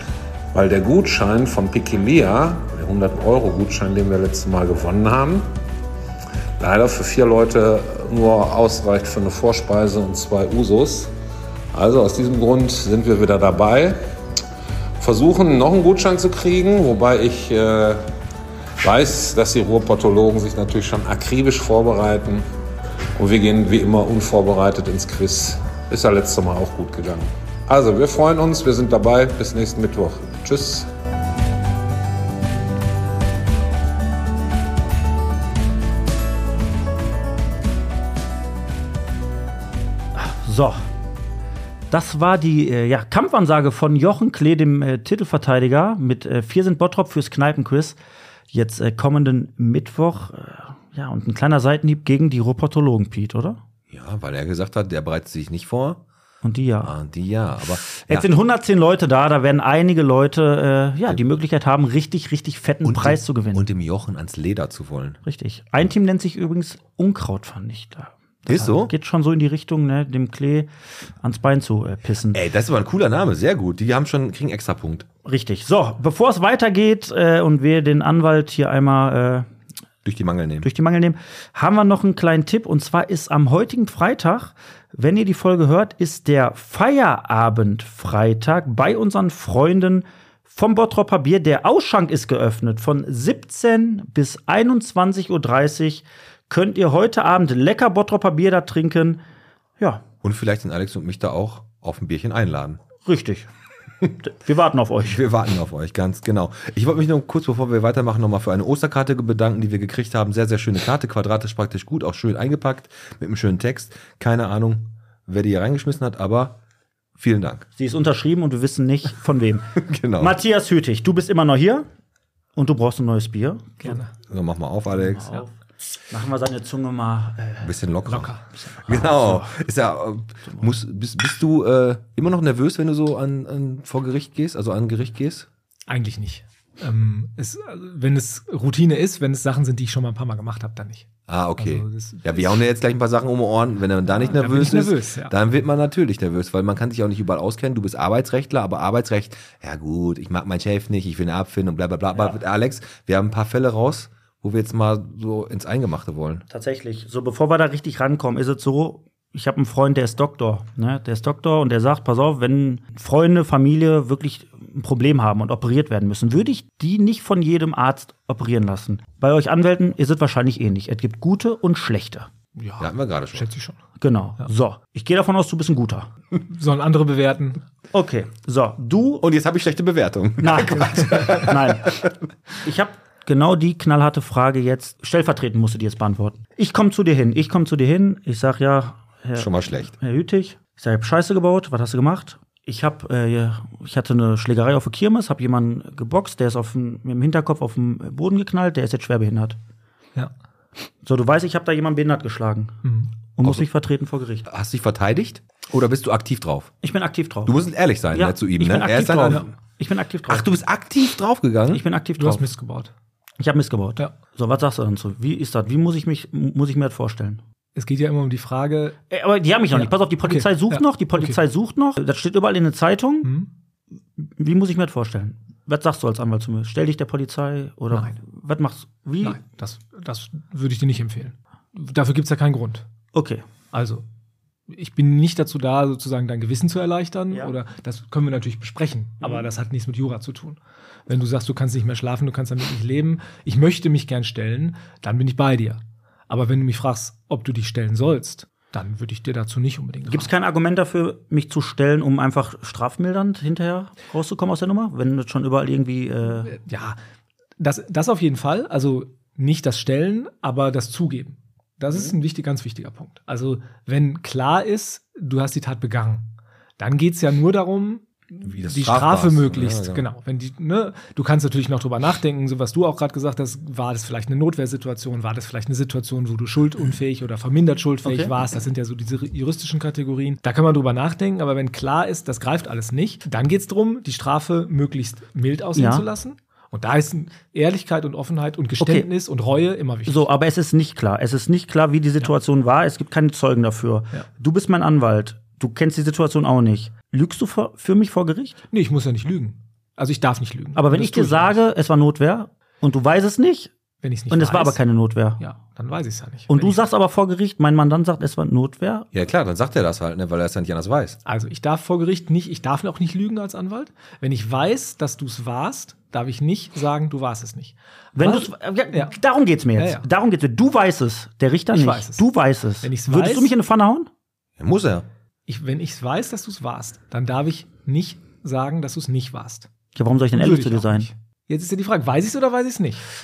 weil der Gutschein von Pikilia, der 100-Euro-Gutschein, den wir letztes Mal gewonnen haben, leider für vier Leute nur ausreicht für eine Vorspeise und zwei Usos. Also aus diesem Grund sind wir wieder dabei. Versuchen noch einen Gutschein zu kriegen, wobei ich äh, weiß, dass die Ruhrpottologen sich natürlich schon akribisch vorbereiten. Und wir gehen wie immer unvorbereitet ins Quiz. Ist ja letztes Mal auch gut gegangen. Also wir freuen uns, wir sind dabei. Bis nächsten Mittwoch. Tschüss. So. Das war die äh, ja, Kampfansage von Jochen Klee, dem äh, Titelverteidiger, mit äh, Vier sind Bottrop fürs Kneipenquiz. Jetzt äh, kommenden Mittwoch. Äh, ja, und ein kleiner Seitenhieb gegen die Reportologen, Pete, oder? Ja, weil er gesagt hat, der bereitet sich nicht vor. Und die ja. Ah, die ja, aber Jetzt sind 110 Leute da, da werden einige Leute äh, ja, die Möglichkeit haben, richtig, richtig fetten Und Preis dem- zu gewinnen. Und dem Jochen ans Leder zu wollen. richtig. Ein Team nennt sich übrigens Unkrautvernichter. Ist so? Geht schon so in die Richtung, ne, dem Klee ans Bein zu äh, pissen. Ey, das ist aber ein cooler Name, sehr gut. Die haben schon, kriegen extra Punkt. Richtig. So, bevor es weitergeht äh, und wir den Anwalt hier einmal äh, Durch die Mangel nehmen. durch die Mangel nehmen, haben wir noch einen kleinen Tipp. Und zwar ist am heutigen Freitag, wenn ihr die Folge hört, ist der Feierabendfreitag bei unseren Freunden vom Bottropper Bier. Der Ausschank ist geöffnet von 17 bis 21.30 Uhr. Könnt ihr heute Abend lecker Bottropper Bier da trinken? Ja, und vielleicht den Alex und mich da auch auf ein Bierchen einladen. richtig. wir warten auf euch. Wir warten auf euch, ganz genau. Ich wollte mich nur kurz, bevor wir weitermachen, nochmal für eine Osterkarte bedanken, die wir gekriegt haben. Sehr, sehr schöne Karte, quadratisch praktisch gut, auch schön eingepackt, mit einem schönen Text. Keine Ahnung, wer die hier reingeschmissen hat, aber vielen Dank. Sie ist unterschrieben und wir wissen nicht von wem. Genau. Matthias Hütig, du bist immer noch hier und du brauchst ein neues Bier. Gerne. So, mach mal auf, Alex. Machen wir seine Zunge mal. Äh, Ein bisschen lockerer. Locker. Genau. Ist ja, äh, muss, bist, bist du äh, immer noch nervös, wenn du so an, an vor Gericht gehst, also an Gericht gehst? Eigentlich nicht. Ähm, es, also, wenn es Routine ist, wenn es Sachen sind, die ich schon mal ein paar Mal gemacht habe, dann nicht. Ah, okay. Also, das- ja, wir hauen ja jetzt gleich ein paar Sachen um die Ohren. Wenn man da nicht Ja, da bin nervös ich ist, nervös, ja. dann wird man natürlich nervös, weil man kann sich auch nicht überall auskennen. Du bist Arbeitsrechtler, aber Arbeitsrecht, ja gut, ich mag meinen Chef nicht, ich will ihn abfinden und bla bla bla. Aber Alex, wir haben ein paar Fälle raus, wo wir jetzt mal so ins Eingemachte wollen. tatsächlich. So, bevor wir da richtig rankommen, ist es so. Ich habe einen Freund, der ist Doktor. Ne? Der ist Doktor und der sagt: Pass auf, wenn Freunde, Familie wirklich ein Problem haben und operiert werden müssen, würde ich die nicht von jedem Arzt operieren lassen. Bei euch Anwälten ist es wahrscheinlich ähnlich. Es gibt gute und schlechte. Ja, hatten wir gerade schon. Schätze ich schon. Genau. So, ich gehe davon aus, du bist ein guter. Sollen andere bewerten? Okay, so, du Und jetzt habe ich schlechte Bewertung. Nein, nein. Ich habe genau die knallharte Frage jetzt stellvertretend musst du die jetzt beantworten. Ich komme zu dir hin, ich komme zu dir hin, ich sag ja, Herr, Schon mal schlecht. Herr Hütig, ich sag, ich hab Scheiße gebaut, was hast du gemacht? Ich hab, äh, ich hatte eine Schlägerei auf der Kirmes, hab jemanden geboxt, der ist auf dem, mit dem Hinterkopf auf den Boden geknallt, der ist jetzt schwer behindert. Ja. So, du weißt, ich habe da jemanden behindert geschlagen Mhm. und muss mich vertreten vor Gericht. Hast du dich verteidigt oder bist du aktiv drauf? Ich bin aktiv drauf. Du musst ehrlich sein ne, zu ihm. ich Ne? bin aktiv dann drauf. ein- Ich bin aktiv drauf. Ach, du bist aktiv draufgegangen? ich bin aktiv Du drauf. hast missgebaut. Ich habe missgebaut. Ja. So, was sagst du dann zu? Wie ist das? Wie muss ich, mich, muss ich mir das vorstellen? Es geht ja immer um die Frage, Äh, aber die haben mich noch Ja. nicht. Pass auf, die Polizei Okay. Hm. sucht Ja. noch, die Polizei sucht noch. Das steht überall in den Zeitungen. Wie muss ich mir das vorstellen? Was sagst du als Anwalt zu mir? Stell dich der Polizei oder Nein. was machst du? Wie? nein, das, das würde ich dir nicht empfehlen. Dafür gibt es ja keinen Grund. Okay. Also, ich bin nicht dazu da, sozusagen dein Gewissen zu erleichtern. Ja. Oder das können wir natürlich besprechen, aber das hat nichts mit Jura zu tun. Wenn du sagst, du kannst nicht mehr schlafen, du kannst damit nicht leben, ich möchte mich gern stellen, dann bin ich bei dir. Aber wenn du mich fragst, ob du dich stellen sollst, dann würde ich dir dazu nicht unbedingt Gibt es raten. kein Argument dafür, mich zu stellen, um einfach strafmildernd hinterher rauszukommen aus der Nummer? Wenn das schon überall irgendwie. Äh, Ja, das, das auf jeden Fall. Also nicht das Stellen, aber das Zugeben. Das ist ein wichtig, ganz wichtiger Punkt. Also, wenn klar ist, du hast die Tat begangen, dann geht es ja nur darum, Wie das die strafbar Strafe ist, ne? möglichst. Ja, genau. Wenn die, ne, du kannst natürlich noch drüber nachdenken, so was du auch gerade gesagt hast, war das vielleicht eine Notwehrsituation, war das vielleicht eine Situation, wo du schuldunfähig oder vermindert schuldfähig Okay. warst. Das sind ja so diese juristischen Kategorien. Da kann man drüber nachdenken, aber wenn klar ist, das greift alles nicht, dann geht es darum, die Strafe möglichst mild aussehen Ja. zu lassen. Und da ist Ehrlichkeit und Offenheit und Geständnis und Reue immer wichtig. So, aber es ist nicht klar. Es ist nicht klar, wie die Situation war. Es gibt keine Zeugen dafür. Ja. Du bist mein Anwalt. Du kennst die Situation auch nicht. Lügst du vor, für mich vor Gericht? Nee, ich muss ja nicht lügen. Also ich darf nicht lügen. Aber wenn Das ich dir tue sage, es war Notwehr und du weißt es nicht nicht. wenn ich's nicht und es war weiß, aber keine Notwehr. Ja, dann weiß ich es ja nicht. Und Wenn du ich- sagst aber vor Gericht, mein Mandant sagt, es war Notwehr. Ja klar, dann sagt er das halt, ne, weil er es ja nicht anders weiß. Also ich darf vor Gericht nicht, ich darf auch nicht lügen als Anwalt. Wenn ich weiß, dass du es warst, darf ich nicht sagen, du warst es nicht. Wenn Was? du's, äh, ja, Ja. Darum geht's mir jetzt. Ja, ja. Darum geht's mir. Du weißt es. Der Richter Ich nicht. weiß es. Du weißt es. Wenn ich's Würdest weiß- du mich in eine Pfanne hauen? Ja, muss er. ich, wenn ich weiß, dass du es warst, dann darf ich nicht sagen, dass du es nicht warst. Ja, warum soll ich denn Würde ehrlich ich zu dir auch sein? nicht. Jetzt ist ja die Frage, weiß ich es oder weiß ich es nicht?